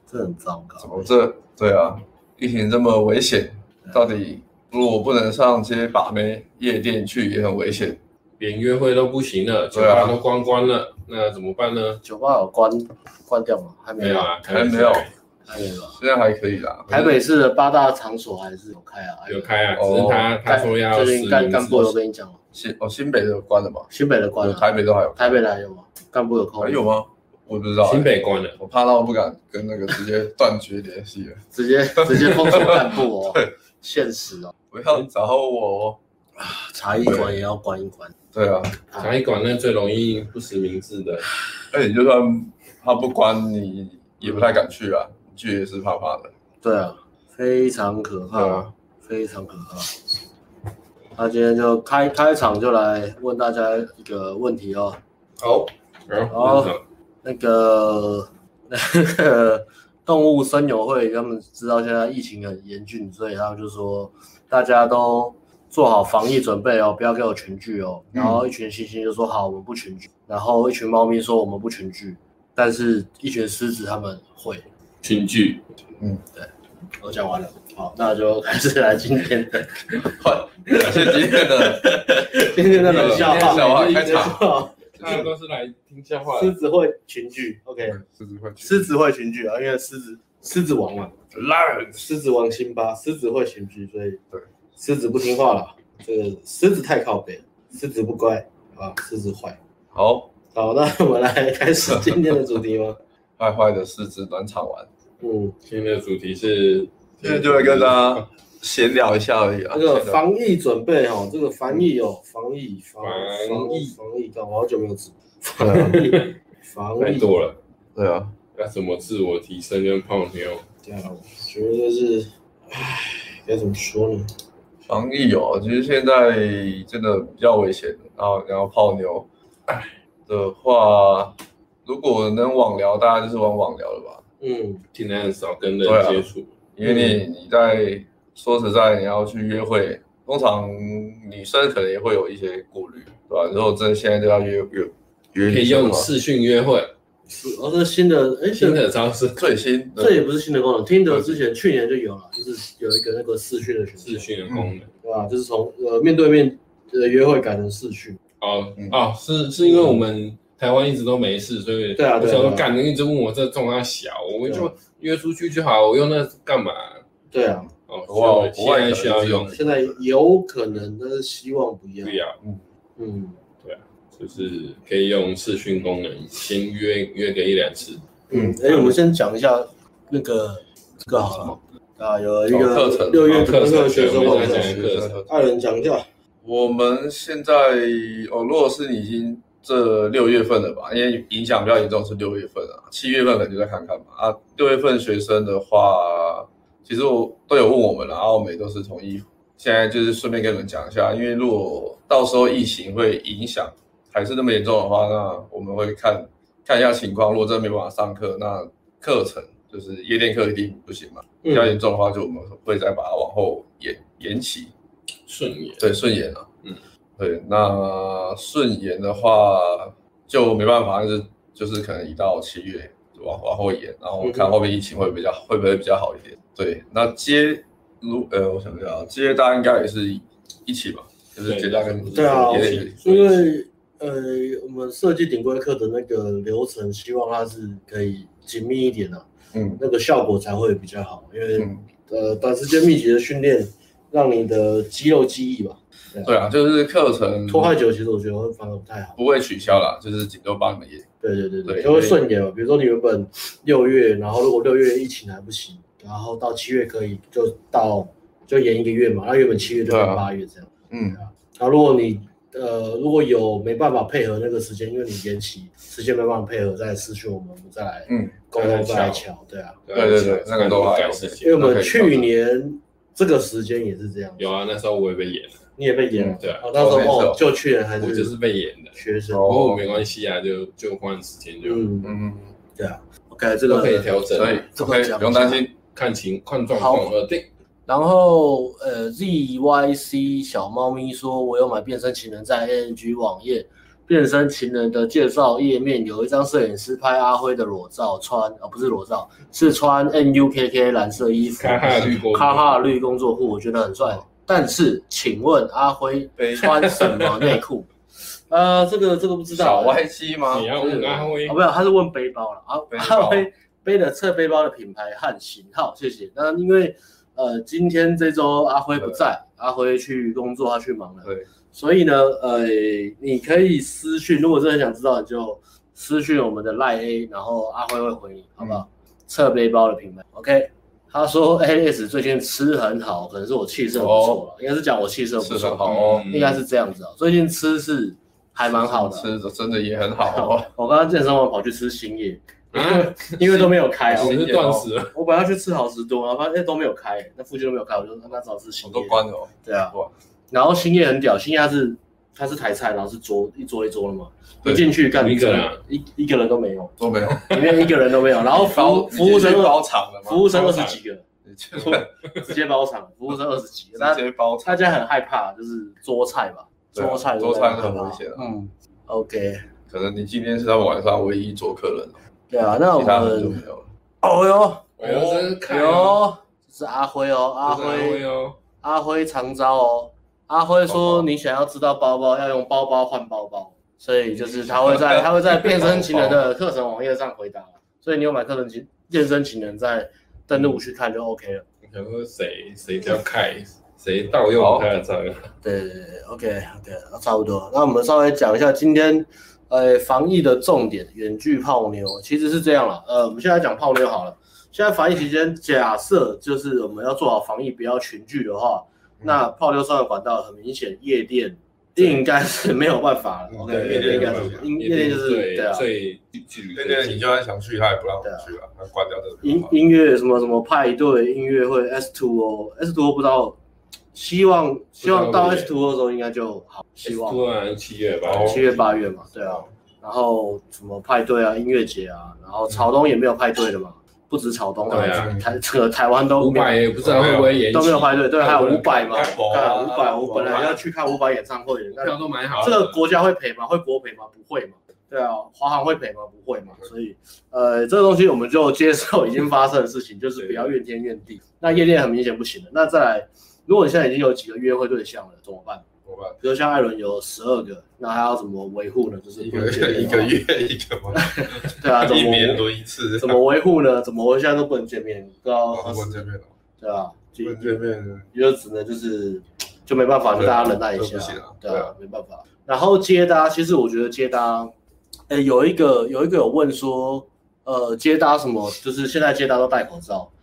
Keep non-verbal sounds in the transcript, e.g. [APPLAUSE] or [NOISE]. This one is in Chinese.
这很糟糕。怎么这对啊？疫情这么危险，到底如果不能上街把妹、夜店去也很危险。连约会都不行了，酒对啊吧都关关了，那怎么办呢？酒吧有关关掉吗？还没没有，啊，哎还没有还没有吧。现在还可以啦，台北市的八大场所还是有开啊，还有开啊，只哦是他他干说要最实近干名干部有啊制，跟你讲吗？新哦新北的关了吧？新北的关啊有了、台北都还有，台北的还有吗？干部有空哎还有吗？我不知道、新北关了，我怕到不敢跟那个直接断绝联系了。，直接直接封锁干部哦对，现实哦，不要找我哦。茶艺馆也要关一关。对啊，茶艺馆那最容易不实名制的，而且就算他不关你，也不太敢去啊，去也是怕怕的。对啊，非常可怕，对啊非常可怕。那今天就开开场就来问大家一个问题哦，好，然好后是什么那个那个动物森友会，他们知道现在疫情很严峻，所以他们就说大家都做好防疫准备哦，不要给我群聚哦。然后一群猩猩就说好，我们不群聚。然后一群猫咪说我们不群聚，但是一群狮子他们会。群聚，我讲完了，好，那就开始来今天的感谢今天的今天的冷笑笑话。话开没场，错大家都是来听笑话狮的，子会群聚，OK，狮子会去狮子会群聚啊，因为狮子狮子王嘛。烂。狮子王辛巴，狮子会群居，所以对狮子不听话了。这个狮子太靠北了，狮子不乖啊，狮子坏。好，好，那我们来开始今天的主题 [LAUGHS] 吗？坏坏的狮子暖场完，嗯，今天的主题是，现在就来跟大家闲聊一下而已啊。那个闲聊防疫准备哦，这个防疫嗯哦，防疫防防疫防疫，干我好久没有直播对啊防疫防太疫，多了，对啊，要怎么自我提升跟泡妞？对啊，我觉得就是，唉，该怎么说呢？防疫哦，其实现在真的比较危险。然后，然后泡妞的话，如果能网聊，大家就是玩网聊了吧？嗯，尽量少跟人对啊接触，因为你你在说实在，你要去约会，通常女生可能也会有一些顾虑，对吧？如果真的现在就要约约约可女以生用嘛，视讯约会，是，哦，这新的，哎，这新的招式，最新的这也不是新的功能，Tinder 之前去年就有了，就是有一个那个视讯的选项视。讯的功能。对吧、就是从呃面对面呃约会改成视讯，哦嗯哦，是是因为我们台湾一直都没事，所以对啊我对啊想对说啊干，你一直问我这重啊小，我们对啊就约出去就好，我用那干嘛？对啊，哦，国外所国以我外现在需可要能是用，现在有可能，但是希望不要不。要，嗯就是可以用视讯功能，先约约个一两次。嗯嗯，哎、我们先讲一下那个这个好了啊，有一个哦课程六月哦课程的学生对我网们在讲站，一个艾伦讲一下，我们现在哦，如果是你已经这六月份了吧，因为影响比较严重是六月份啊，七月份可能就再看看吧。啊，六月份学生的话，其实我都有问我们了，然后我们也都是同意。现在就是顺便跟你们讲一下，因为如果到时候疫情会影响还是那么严重的话，那我们会看看一下情况。如果真的没办法上课，那课程就是夜店课一定不行嘛。比较嗯，严重的话，就我们会再把它往后延延期。顺眼，对，顺延啊，嗯，对，那顺延的话就没办法，就是就是可能移到七月往往后延，然后我们嗯看哼后面疫情会比较会不会比较好一点。对，那接如呃，我想一下啊，接大家应该也是一起吧，就是对接大跟对啊也也因为呃我们设计顶规课的那个流程，希望它是可以紧密一点的、啊，嗯那个效果才会比较好，因为、嗯，呃短时间密集的训练，让你的肌肉记忆吧。对啊，就是课程嗯拖太久，其实我觉得会反而不太好。不会取消啦，就是顶多帮你们延。对对对对，对就会顺延嘛。比如说你原本六月，然后如果六月疫情还不行，然后到七月可以，就到就延一个月嘛。那原本七月就到对啊八月这样。嗯，然后如果你呃，如果有没办法配合那个时间，因为你延期时间没办法配合，再私讯我们，我们再来嗯，沟通再再来来瞧瞧，对嗯啊，对对对那个都还改好事因情为我们那可以去年这个时间也是这样，有啊，那时候我也被演了，你也被延了嗯，对啊哦，那时我也是候哦哦，就去年还我就是是被演的，学生，不哦过没关系啊，就就换时间就嗯，嗯，对啊，OK，这哦都个可以调整啊，所以这个 OK，讲不用担心，看情看状好况而呃定。然后呃，ZYC 小猫咪说，我有买变身情人在 ANG 网页变身情人的介绍页面，有一张摄影师拍阿辉的裸照，穿啊不是裸照，是穿 NUKK 蓝色衣服，卡哈绿锅，卡哈绿工作裤，我觉得很帅。但是，请问阿辉背穿什么内裤？呃，这个这个不知小道。歪七吗你？要问阿辉啊，，没有，他是问背包了啊背，包他会背的侧背包的品牌和型号，谢谢。那因为呃，今天这周阿辉不在，阿辉去工作，他去忙了，对，所以呢，呃，你可以私讯，如果真的想知道，你就私讯我们的赖 A，然后阿辉会回你，好不嗯好？侧背包的品牌，OK。他说 Alex 最近吃很好，可能是我气色不错了，应该是讲我气色不是哦很错，好哦，嗯应该是这样子啊。最近吃是还蛮好的，吃的真的也很好 [LAUGHS] 哦。嗯我刚刚健身完跑去吃兴业，啊 [LAUGHS] 因为都没有开啊我。是断食了，我本来要去吃好吃多，然后发现哎都没有开，那附近都没有开，我就那找吃兴我业都。关了哦，对啊哇，然后兴业很屌，兴业它是它是台菜，然后是桌一桌一桌的嘛，对一进去干一个人人一一个人都没有，都没有。里面一个人都 [LAUGHS] 没有，然后服务包服务生你直接包二场了吗？服务生二十几个，你直服务直接包场，服务生二十几 [LAUGHS] 个，大家接包场，大家很害怕，就是桌菜吧，对啊桌菜桌菜是很吧危险的啊嗯，OK，可能你今天是他们晚上唯一一桌客人，哦对啊，那我其他人就们没有了。哦哟。哎呦，真是看有，哦，这是阿辉哦，阿这是阿辉，哦，阿辉常招哦。阿辉包包说，你想要知道包包，要用包包换包包，所以就是他会 [LAUGHS] 在他会在变身情人的课程网页上回答，所以你有买课程情健身情人在登录去看就 OK 了。我想说谁谁叫凯，谁盗用他的账号？对对对，OK OK，那差不多。那我们稍微讲一下今天，呃，防疫的重点，远距泡妞其实是这样了。呃，我们现在讲泡妞好了。现在防疫期间，假设就是我们要做好防疫，不要群聚的话，那泡妞上的管道很明显，夜店应该是没有办法了。OK，对夜店应该没有是办，法应夜夜店就是最对啊，最距离对最对，你近，就算想去，他也不让我们去啊了，他关掉这个地音方。音乐什么什么派对音乐会 S Two O S Two O 不知道，希望希望到不知道会 S Two O 的时候应该就好，希望。突然七月吧，哦七月八月嘛，对啊，然后什么派对啊、音乐节啊，然后草东也没有派对的嘛，不止草东对啊台整个台湾都五没有百也不知道会不会延期，都没有派对，对，还有五百嘛，看博啊看五百，我本来看博啊要去看五百演唱会的，票那都买好了，这个国家会赔吗？会国赔吗？不会嘛，对啊，华航会赔吗？不会嘛，所以呃，这个东西我们就接受已经发生的事情，就是不要怨天怨地。那夜店很明显不行了，那再来，如果你现在已经有几个约会对象了，怎么办？怎么办？比如像艾伦有十二个，那还要怎么维护呢？就是一不个能见面一嘛个月一个吗？对啊，怎一年么轮一次，怎么维护呢？怎么我现在都不能见面，不知道何哦问时见面了？对啊，就问见面，就只能就是就没办法，就对啊大家忍耐一这下不行啊，对对啊啊，没办法。然后接搭，其实我觉得接搭，呃，有一个有一个有问说，呃，接搭什么？就是现在接搭都戴口罩，